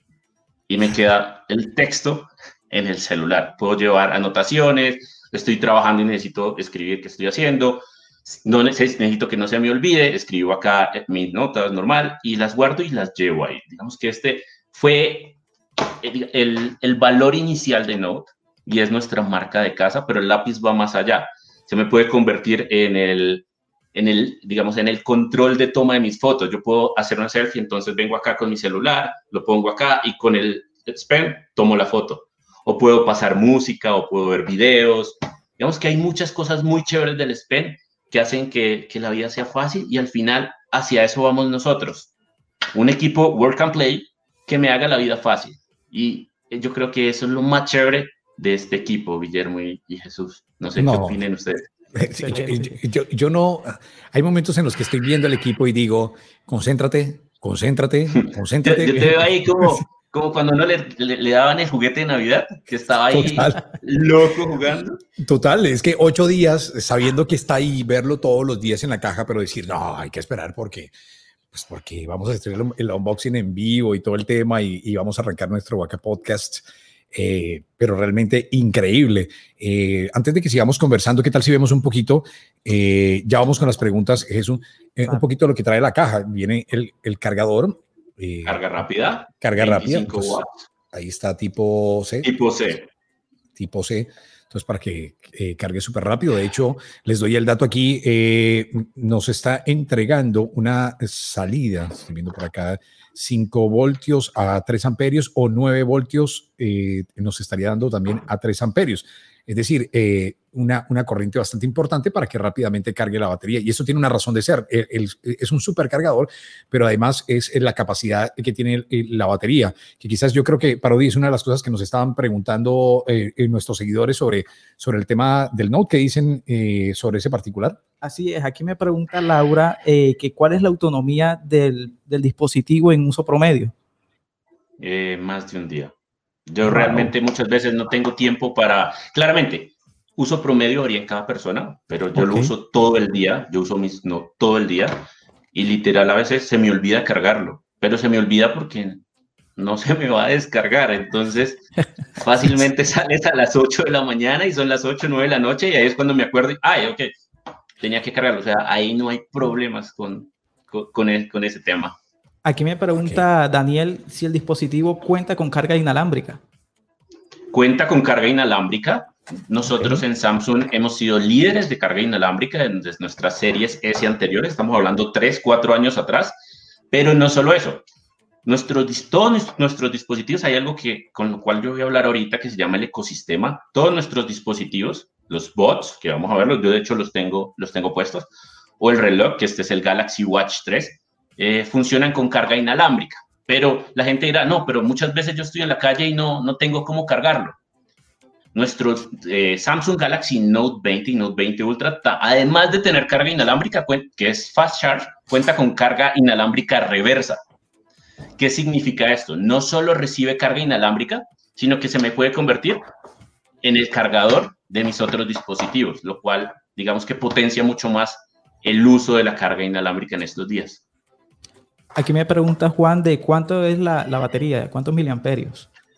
y me queda el texto en el celular. Puedo llevar anotaciones, estoy trabajando y necesito escribir qué estoy haciendo. No necesito que no se me olvide, escribo acá mis notas normal y las guardo y las llevo ahí. Digamos que este fue el, el, valor inicial de Note y es nuestra marca de casa, pero el lápiz va más allá. Se me puede convertir en el, en el, digamos, en el control de toma de mis fotos. Yo puedo hacer una selfie, entonces vengo acá con mi celular, lo pongo acá y con el pen tomo la foto o puedo pasar música, o puedo ver videos. Digamos que hay muchas cosas muy chéveres del SPEN que hacen que, que la vida sea fácil y al final hacia eso vamos nosotros. un equipo work and play que me haga la vida fácil. Y yo creo que eso es lo más chévere de este equipo, Guillermo y, Jesús. No sé qué opinen ustedes. Yo, no, hay momentos en los que estoy viendo el equipo y digo, concéntrate, concéntrate, concéntrate. yo, te veo ahí como, como cuando no le, le, daban el juguete de Navidad, que estaba ahí loco jugando. Total, es que ocho días sabiendo que está ahí, verlo todos los días en la caja, pero decir, no, hay que esperar porque pues porque vamos a hacer el, unboxing en vivo y todo el tema y, vamos a arrancar nuestro Waka Podcast. Eh, pero realmente increíble. Eh, antes de que sigamos conversando, ¿qué tal si vemos un poquito? Eh, ya vamos con las preguntas, Jesús. un poquito lo que trae la caja. Viene el, el cargador. Carga rápida. Carga rápida. Pues, ahí está tipo C. Tipo C. Tipo C. Entonces, para que eh, cargue súper rápido. De hecho, les doy el dato aquí. Eh, nos está entregando una salida, estoy viendo por acá, 5 voltios a 3 amperios o 9 voltios eh, nos estaría dando también a 3 amperios. Es decir, eh, una, una, corriente bastante importante para que rápidamente cargue la batería. Y eso tiene una razón de ser. es un supercargador, pero además es la capacidad que tiene la batería, que quizás yo creo que, Parodi, es una de las cosas que nos estaban preguntando eh, nuestros seguidores sobre, sobre el tema del Note. ¿Qué dicen eh, sobre ese particular? Así es, aquí me pregunta Laura que cuál es la autonomía del, del dispositivo en uso promedio. más de un día. Yo realmente muchas veces no tengo tiempo para, claramente, uso promedio varía en cada persona, pero yo lo uso todo el día, yo uso mis, no, todo el día, y literal a veces se me olvida cargarlo, pero se me olvida porque no se me va a descargar, entonces fácilmente sales a las 8 de la mañana y son las 8, 9 de la noche y ahí es cuando me acuerdo, ay, ok, tenía que cargarlo, o sea, ahí no hay problemas con, con, con ese tema. Aquí me pregunta Daniel si el dispositivo cuenta con carga inalámbrica. Cuenta con carga inalámbrica. Nosotros en Samsung hemos sido líderes de carga inalámbrica en nuestras series S anteriores. Estamos hablando 3, 4 años atrás. Pero no solo eso. Nuestros, todos nuestros dispositivos, hay algo que, con lo cual yo voy a hablar ahorita que se llama el ecosistema. Todos nuestros dispositivos, los bots, que vamos a verlos, yo de hecho los tengo, los tengo puestos, o el reloj, que este es el Galaxy Watch 3, eh, funcionan con carga inalámbrica. Pero la gente dirá, no, pero muchas veces yo estoy en la calle y no, no tengo cómo cargarlo. Nuestro eh, Samsung Galaxy Note 20 y Note 20 Ultra, además de tener carga inalámbrica, que es Fast Charge, cuenta con carga inalámbrica reversa. ¿Qué significa esto? No solo recibe carga inalámbrica, sino que se me puede convertir en el cargador de mis otros dispositivos, lo cual digamos que potencia mucho más el uso de la carga inalámbrica en estos días. Aquí me pregunta Juan de cuánto es la, batería, cuántos miliamperios.